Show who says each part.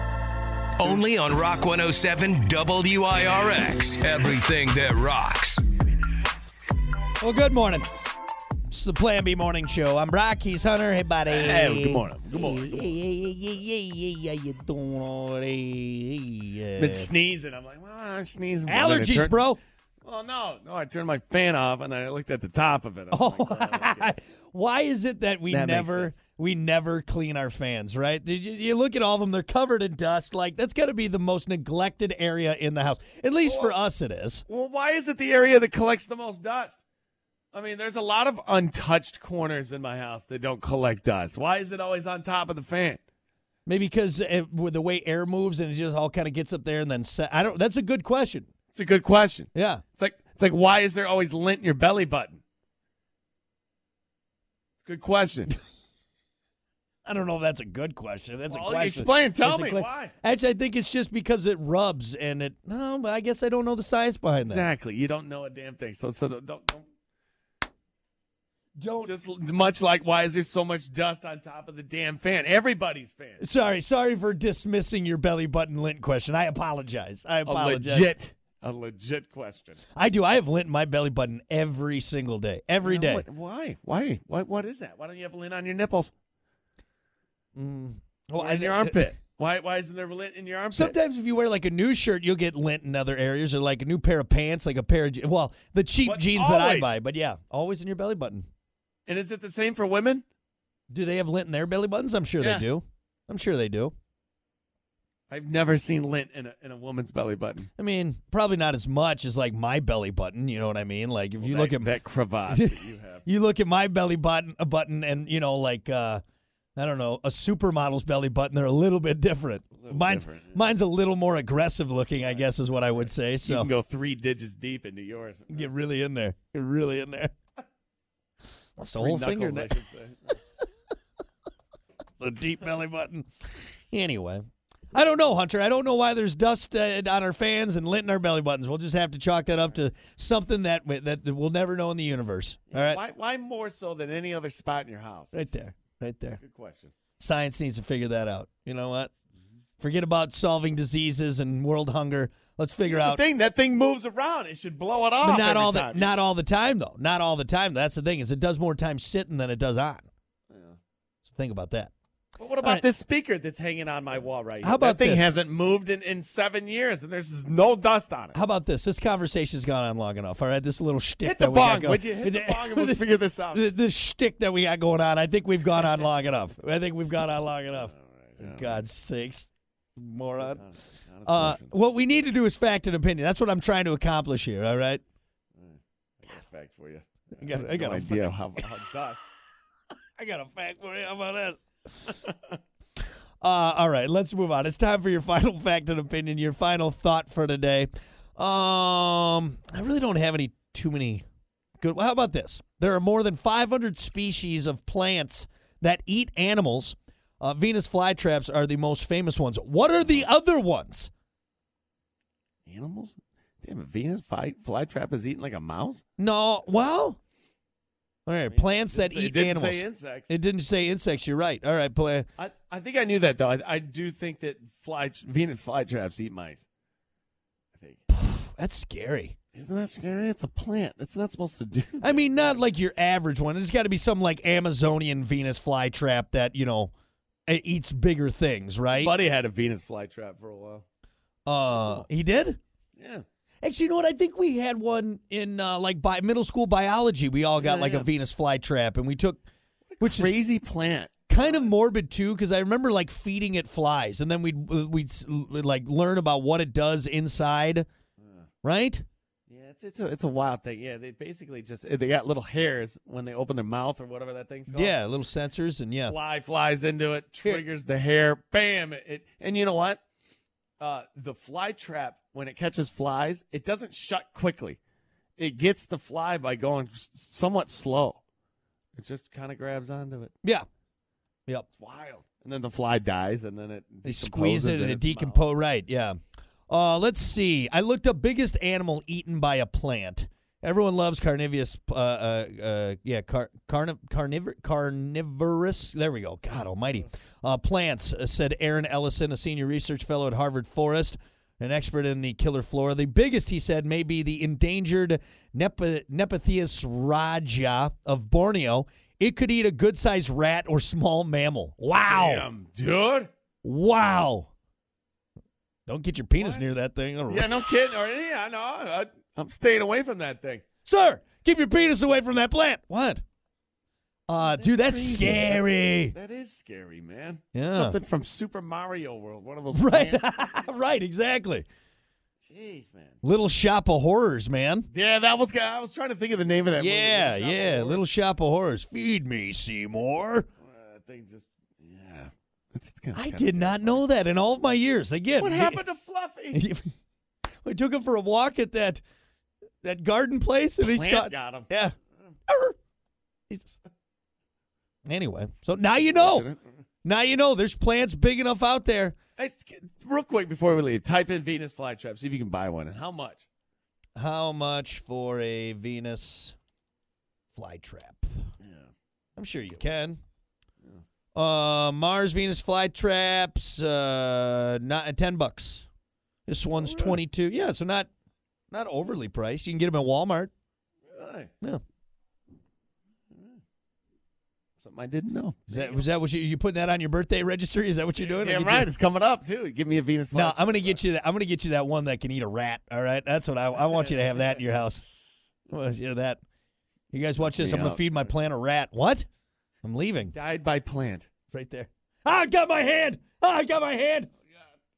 Speaker 1: Only on Rock 107 WIRX. Everything that rocks.
Speaker 2: Well, good morning. It's the Plan B Morning Show. I'm Rocky's Hunter. Hey, buddy.
Speaker 3: Hey, good morning. Good morning.
Speaker 2: Hey, hey, hey, hey, hey, hey, hey, how you doing all right?
Speaker 3: Been sneezing. I'm like, well, I'm sneezing. Well, then I
Speaker 2: Allergies,
Speaker 3: turned-
Speaker 2: bro.
Speaker 3: Well, no, no. I turned my fan off and I looked at the top of it. I'm like,
Speaker 2: Oh, why is it that we
Speaker 3: That makes
Speaker 2: never
Speaker 3: sense.
Speaker 2: we never clean our fans? Right? Did you, you look at all of them? They're covered in dust. Like that's got to be the most neglected area in the house. At least for us, it is.
Speaker 3: well, why is it the area that collects the most dust? I mean, there's a lot of untouched corners in my house that don't collect dust. Why is it always on top of the fan?
Speaker 2: Maybe because it, with the way air moves and it just all kind of gets up there and then set. I don't. That's a good question.
Speaker 3: It's a good question.
Speaker 2: Yeah.
Speaker 3: It's like it's like why is there always lint in your belly button? Good question.
Speaker 2: I don't know if that's a good question. That's
Speaker 3: Well,
Speaker 2: a question.
Speaker 3: explain. Tell
Speaker 2: That's a
Speaker 3: me
Speaker 2: que-
Speaker 3: why.
Speaker 2: Actually, I think it's just because it rubs and it. No, but I guess I don't know the science behind that.
Speaker 3: exactly. You don't know a damn thing. So so don't, don't
Speaker 2: Don't.
Speaker 3: Just l- much like why is there so much dust on top of the damn fan? Everybody's fan.
Speaker 2: Sorry, sorry for dismissing your belly button lint question. I apologize. I
Speaker 3: A
Speaker 2: apologize.
Speaker 3: legit, a legit question.
Speaker 2: I do. I have lint in my belly button every single day. Every day.
Speaker 3: What- why? Why? Why? What is that? Why don't you have lint on your nipples?
Speaker 2: Mm. Well,
Speaker 3: Or
Speaker 2: I-
Speaker 3: in your armpit? Why? Why isn't there lint in your armpit?
Speaker 2: Sometimes if you wear like a new shirt, you'll get lint in other areas, or like a new pair of pants, like a pair of je- well, the cheap
Speaker 3: But
Speaker 2: jeans that I
Speaker 3: always.
Speaker 2: buy. But yeah, always in your belly button.
Speaker 3: and is it the same for women?
Speaker 2: Do they have lint in their belly buttons? I'm sure
Speaker 3: Yeah.
Speaker 2: they do. I'm sure they do.
Speaker 3: I've never seen lint in a, in a woman's belly button.
Speaker 2: I mean, probably not as much as like my belly button. You know what I mean? Like if you
Speaker 3: That-
Speaker 2: look at
Speaker 3: that cravat that you have.
Speaker 2: you look at my belly button, a button, and you know, like uh, I don't know, a supermodel's belly button. They're a little bit different.
Speaker 3: little
Speaker 2: mine's
Speaker 3: different, yeah.
Speaker 2: mine's a little more aggressive looking, I guess, is what I would say.
Speaker 3: You
Speaker 2: So
Speaker 3: can go three digits deep into yours.
Speaker 2: get really in there. Get really in there. That's the
Speaker 3: Three
Speaker 2: whole
Speaker 3: knuckles,
Speaker 2: finger.
Speaker 3: I should say.
Speaker 2: the deep belly button. Anyway, I don't know, Hunter. I don't know why there's dust uh, on our fans and lint in our belly buttons. We'll just have to chalk that up to something that we- that we'll never know in the universe. All right,
Speaker 3: Why? Why more so than any other spot in your house?
Speaker 2: right there, right there.
Speaker 3: Good question.
Speaker 2: Science needs to figure that out. You know what? Forget about solving diseases and world hunger. Let's figure
Speaker 3: The
Speaker 2: out.
Speaker 3: thing that thing moves around. It should blow it off.
Speaker 2: But not
Speaker 3: every
Speaker 2: all the
Speaker 3: time.
Speaker 2: not all the time though. Not all the time. That's the thing is it does more time sitting than it does on. So think about that.
Speaker 3: But what about
Speaker 2: All right.
Speaker 3: this speaker that's hanging on my wall right
Speaker 2: How
Speaker 3: here?
Speaker 2: about
Speaker 3: that thing
Speaker 2: this?
Speaker 3: hasn't moved in, in seven years, and there's no dust on it.
Speaker 2: How about this? This conversation's gone on long enough. All right, this little shtick
Speaker 3: Hit
Speaker 2: that
Speaker 3: the
Speaker 2: we got
Speaker 3: bong,
Speaker 2: going.
Speaker 3: would you? Hit the bong and we'll
Speaker 2: This-
Speaker 3: figure this out.
Speaker 2: th- This shtick that we got going on. I think we've gone on long enough. I think we've gone on long enough.
Speaker 3: Oh,
Speaker 2: For God's sakes, moron. Uh, what we need to do is fact and opinion. That's what I'm trying to accomplish here. All right.
Speaker 3: fact for you.
Speaker 2: I got, I
Speaker 3: no
Speaker 2: got a
Speaker 3: idea how, how dust.
Speaker 2: I got a fact for you. How about that? uh, all right, let's move on. It's time for your final fact and opinion, your final thought for today. Um, I really don't have any too many good. Well, how about this? There are more than 500 species of plants that eat animals. Uh, Venus flytraps are the most famous ones. What are the other ones?
Speaker 3: Animals? Damn, a Venus fly, flytrap is eating like a mouse?
Speaker 2: No, well, all right, plants that
Speaker 3: It
Speaker 2: eat
Speaker 3: didn't
Speaker 2: animals.
Speaker 3: Say insects.
Speaker 2: it didn't say insects. You're right. All right, plant.
Speaker 3: I, I think I knew that, though. I, I do think that fly Venus flytraps eat mice. I think.
Speaker 2: That's scary.
Speaker 3: Isn't that scary? It's a plant. It's not supposed to do
Speaker 2: I mean, not like your average one. It's got to be some like Amazonian Venus flytrap that you know e- eats bigger things, right?
Speaker 3: Buddy had a Venus flytrap for a while.
Speaker 2: uh, he did.
Speaker 3: Yeah.
Speaker 2: Actually, you know what? I think we had one in uh, like bi- middle school biology. We all got
Speaker 3: Yeah,
Speaker 2: like a
Speaker 3: yeah.
Speaker 2: Venus flytrap, and we took, which is
Speaker 3: Crazy plant.
Speaker 2: kind of morbid too, because I remember like feeding it flies, and then we'd uh, we'd s- like learn about what it does inside, right?
Speaker 3: Yeah, it's it's a it's a wild thing. Yeah, they basically just they got little hairs when they open their mouth or whatever that thing's called.
Speaker 2: Yeah, little sensors, and yeah,
Speaker 3: Fly flies into it, triggers the hair, bam. It, it and you know what? Uh, the fly trap when it catches flies, it doesn't shut quickly. It gets the fly by going s- somewhat slow. It just kind of grabs onto it.
Speaker 2: yeah, yep.
Speaker 3: It's wild. And then the fly dies, and then it
Speaker 2: They squeeze it and it
Speaker 3: decomposes.
Speaker 2: decompose. Right, yeah. Uh, let's see. I looked up biggest animal eaten by a plant, Everyone loves carnivorous. Uh, uh, uh, yeah, car, carniv- carnivor, carnivorous. There we go. God Almighty. Uh, plants, uh, said Aaron Ellison, a senior research fellow at Harvard Forest, an expert in the killer flora. The biggest, he said, may be the endangered Nep- Nepitheus raja of Borneo. It could eat a good-sized rat or small mammal. Wow.
Speaker 3: Damn, dude.
Speaker 2: Wow. Don't get your penis
Speaker 3: What?
Speaker 2: near that thing. All right.
Speaker 3: Yeah, no kidding. Or yeah, no, I, I'm staying away from that thing.
Speaker 2: Sir, keep your penis away from that plant. What? Uh, dude, that's
Speaker 3: crazy.
Speaker 2: scary.
Speaker 3: That is scary, man.
Speaker 2: Yeah.
Speaker 3: Something from Super Mario World. One of those.
Speaker 2: Right.
Speaker 3: plants.
Speaker 2: right, exactly.
Speaker 3: Jeez, man.
Speaker 2: Little Shop of Horrors, man.
Speaker 3: Yeah, that was. I was trying to think of the name of that.
Speaker 2: Yeah,
Speaker 3: movie.
Speaker 2: yeah. Little Shop of Horrors. Feed me, Seymour.
Speaker 3: Uh, that thing just. Yeah. It's kind
Speaker 2: I did not know that in all of my years. Again,
Speaker 3: What happened to Fluffy?
Speaker 2: we took him for a walk at that that garden place, and he's got
Speaker 3: Plant got him.
Speaker 2: yeah.
Speaker 3: Mm.
Speaker 2: Arr. Jesus. Anyway, so now you know. Now you know there's plants big enough out there.
Speaker 3: It's, real quick before we leave, type in Venus flytrap. See if you can buy one. And how much?
Speaker 2: How much for a Venus flytrap?
Speaker 3: Yeah.
Speaker 2: I'm sure you can. Uh, Mars Venus flytraps, uh, not uh, ten bucks. This one's
Speaker 3: Oh, really?
Speaker 2: twenty two. Yeah, so not not overly priced. You can get them at Walmart.
Speaker 3: Really?
Speaker 2: Yeah.
Speaker 3: Something I didn't know.
Speaker 2: Is that was that what you you putting that on your birthday registry? Is that what you're doing? I'll
Speaker 3: Yeah,
Speaker 2: get
Speaker 3: right.
Speaker 2: you-
Speaker 3: It's coming up too. Give me a Venus flytrap.
Speaker 2: No, I'm gonna get you. That, I'm gonna get you that one that can eat a rat. All right, that's what I, I want you to have that in your house. I want you to have that. You guys watch this.
Speaker 3: me
Speaker 2: I'm gonna
Speaker 3: out.
Speaker 2: feed my plant a rat. What? I'm leaving.
Speaker 3: Died by plant.
Speaker 2: Right there. Ah, I got my hand. Ah, I got my hand.